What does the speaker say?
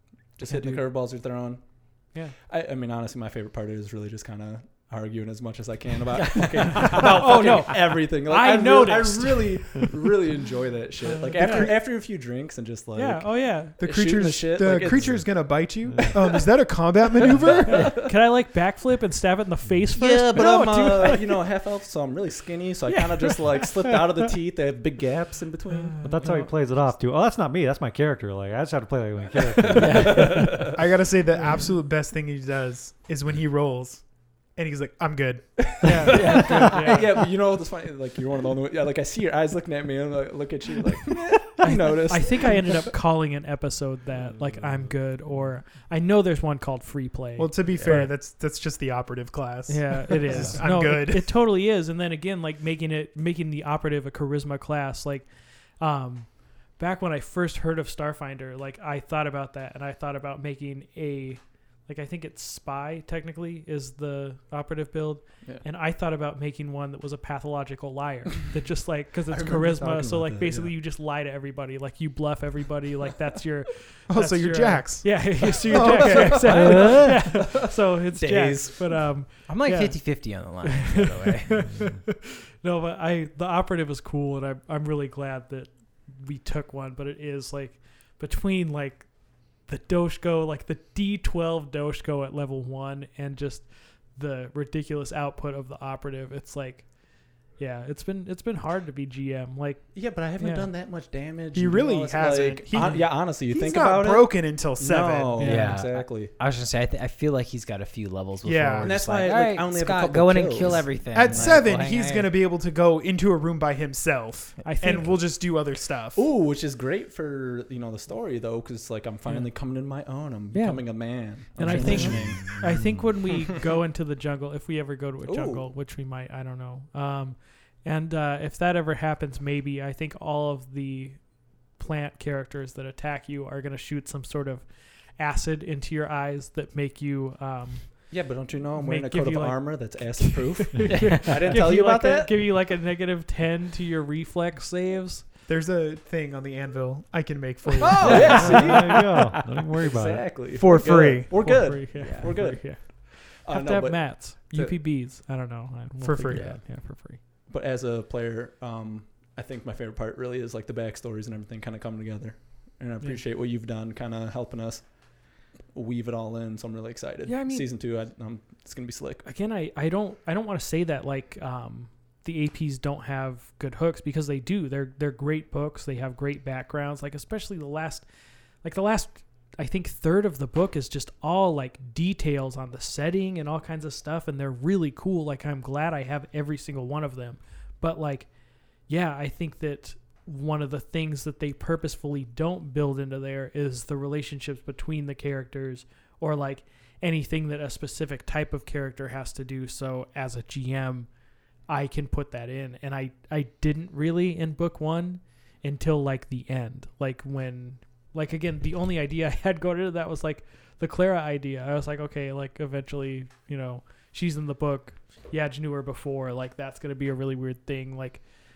Just Yeah, hitting the dude. curveballs you're throwing. Yeah. I, I mean, honestly, my favorite part is really just kind of arguing as much as I can about, fucking, Uh, about Oh, no. fucking everything. Like, I really- noticed. I really, really enjoy that shit. Like Yeah. after after a few drinks and just like yeah. Oh yeah. the shooting the creature's the, shit, like, it's- creature's gonna bite you. Um, is that a combat maneuver? Can I like backflip and stab it in the face first? Yeah, but No, I'm dude. uh, you know half elf, so I'm really skinny. So I Yeah. kind of just like slipped out of the teeth. They have big gaps in between. But that's how he plays it off too. Oh, that's not me. That's my character. Like I just had to play like my character. I gotta say, the absolute best thing he does is when he rolls, and he's like, "I'm good." Yeah, yeah, yeah. yeah. but you know what's funny? Like you're one of the only. Yeah, like I see your eyes looking at me, and I look at you, like eh, I noticed. I think I ended up calling an episode that like I'm good or I know there's one called free play. Well, to be fair, Yeah. that's that's just the operative class. yeah, it is. I'm no, good. It, it totally is. And then again, like making it making the operative a charisma class, like um back when I first heard of Starfinder, like I thought about that and I thought about making a like I think it's spy technically is the operative build, Yeah. and I thought about making one that was a pathological liar that just like because I it's remember charisma, talking so about like that, basically yeah. you just lie to everybody, like you bluff everybody, like that's your Oh, That's so you're your- Jax. Yeah, you see your Oh, Jax. okay. yeah, exactly. Yeah. So it's Days. Jax. But um I'm like Yeah. 50 50 on the line, by the way. no, but I the operative is cool and I'm I'm really glad that we took one, but it is like between like the Doshko, like the D twelve Doshko at level one and just the ridiculous output of the operative, it's like yeah, it's been it's been hard to be GM. Like yeah, but I haven't Yeah. done that much damage. He and really all this, hasn't. He- hon- yeah, honestly, you he's think not about broken until it. seven. No, Yeah. Yeah. exactly. I was gonna say, I, th- I feel like he's got a few levels. Before Yeah. we're And just that's why, like, like, "All right, I only have a Scott, couple go in and kills." kill everything. At Like, seven, we'll hang he's out. gonna be able to go into a room by himself I think and we'll just do other stuff. Ooh, which is great for you know the story though, because like I'm finally coming to my own. I'm Yeah. becoming a man. I'm And I think- transitioning. I think when we go into the jungle, if we ever go to a Ooh. jungle, which we might, I don't know. Um, and uh, if that ever happens, maybe I think all of the plant characters that attack you are going to shoot some sort of acid into your eyes that make you. Um, yeah, but don't you know I'm Make- wearing a give coat of you, like- armor that's acid proof? I didn't give tell you like about a- that. give you like a negative ten to your reflex saves. There's a thing on the anvil I can make for you. Oh, yeah, see? there you go. Don't even worry about it. exactly. For We're free. Good. We're for good. free, yeah, We're for good. free, yeah. Uh, Have to no, have but- mats, to- UPBs. I don't know. I- we'll For figure free. it out. yeah, for free. But as a player, um, I think my favorite part really is like the backstories and everything kind of coming together. And I appreciate what you've done, kind of helping us weave it all in. So I'm really excited. Yeah, I mean- season two, I, um, it's gonna be slick. again I, I don't I don't want to say that like um the APs don't have good hooks because they do. They're they're great books. They have great backgrounds. Like especially the last like the last I think third of the book is just all like details on the setting and all kinds of stuff and they're really cool. Like I'm glad I have every single one of them. But like yeah, I think that one of the things that they purposefully don't build into there is the relationships between the characters or like anything that a specific type of character has to do. So as a GM, I can put that in. And I, I didn't really in book one. until like the end. Like when like again, the only idea I had going into that was like the Clara idea. I was like, okay, like eventually, you know, she's in the book. Yeah, I knew her before. Like that's gonna be a really weird thing. Like